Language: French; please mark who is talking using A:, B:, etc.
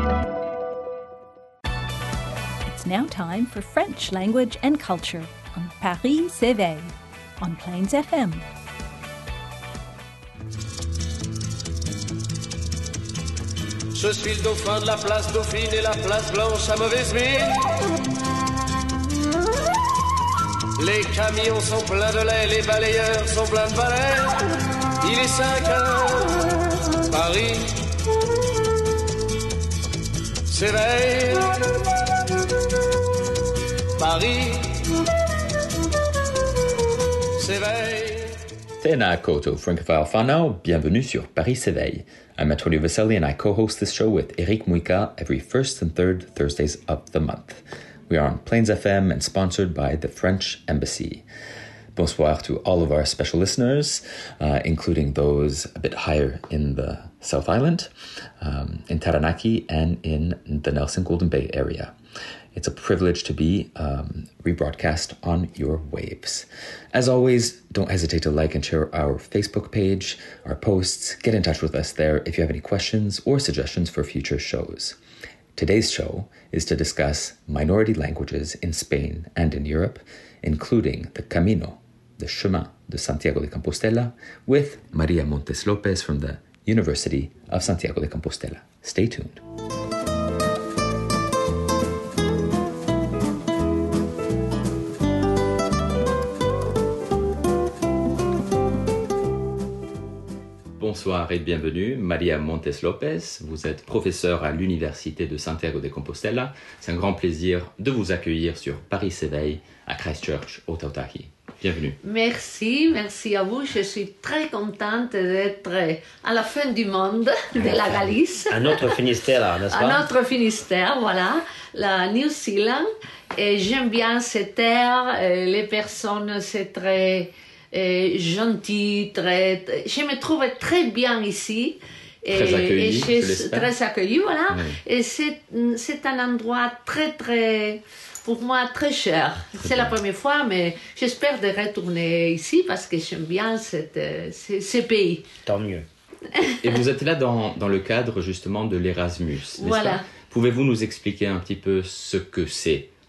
A: It's now time for French language and culture on Paris s'éveille on Plains FM.
B: Je suis le dauphin de la place Dauphine et la place Blanche à mauvaise mine. Les camions sont pleins de lait, les balayeurs sont pleins de balais. Il est 5 heures, Paris s'éveille. Paris s'éveille.
C: Tēnā koto francophile whanau, bienvenue sur Paris s'éveille. I'm Antonio Vaselli and I co-host this show with Eric Muika every first and third Thursdays of the month. We are on Plains FM and sponsored by the French Embassy. Bonsoir to all of our special listeners, uh, including those a bit higher in the South Island, um, in Taranaki, and in the Nelson Golden Bay area. It's a privilege to be um, rebroadcast on your waves. As always, don't hesitate to like and share our Facebook page, our posts. Get in touch with us there if you have any questions or suggestions for future shows. Today's show is to discuss minority languages in Spain and in Europe, including the Camino, the Chemin de Santiago de Compostela, with Maria Montes Lopez from the University of Santiago de Compostela. Stay tuned. Bonsoir et bienvenue, Maria Montes Lopez. Vous êtes professeure à l'Université de Santiago de Compostela. C'est un grand plaisir de vous accueillir sur Paris s'éveille à Christchurch, au Tautaki. Bienvenue.
D: Merci, merci à vous. Je suis très contente d'être à la fin du monde de la Galice.
E: À notre Finistère, n'est-ce pas?
D: À notre Finistère, voilà, la New Zealand. Et j'aime bien cette terre. Les personnes, c'est très euh, gentil, très. Je me trouve très bien ici.
C: Très accueilli,
D: et
C: je
D: je- très accueilli, voilà.
C: Oui.
D: Et c'est un endroit très, très, pour moi, très cher. C'est la première fois, mais j'espère de retourner ici parce que j'aime bien cette, euh, ce, ce pays.
E: Tant mieux.
C: Et vous êtes là dans, dans le cadre justement de l'Erasmus. n'est-ce
D: Voilà.
C: Pouvez-vous nous expliquer un petit peu ce que c'est?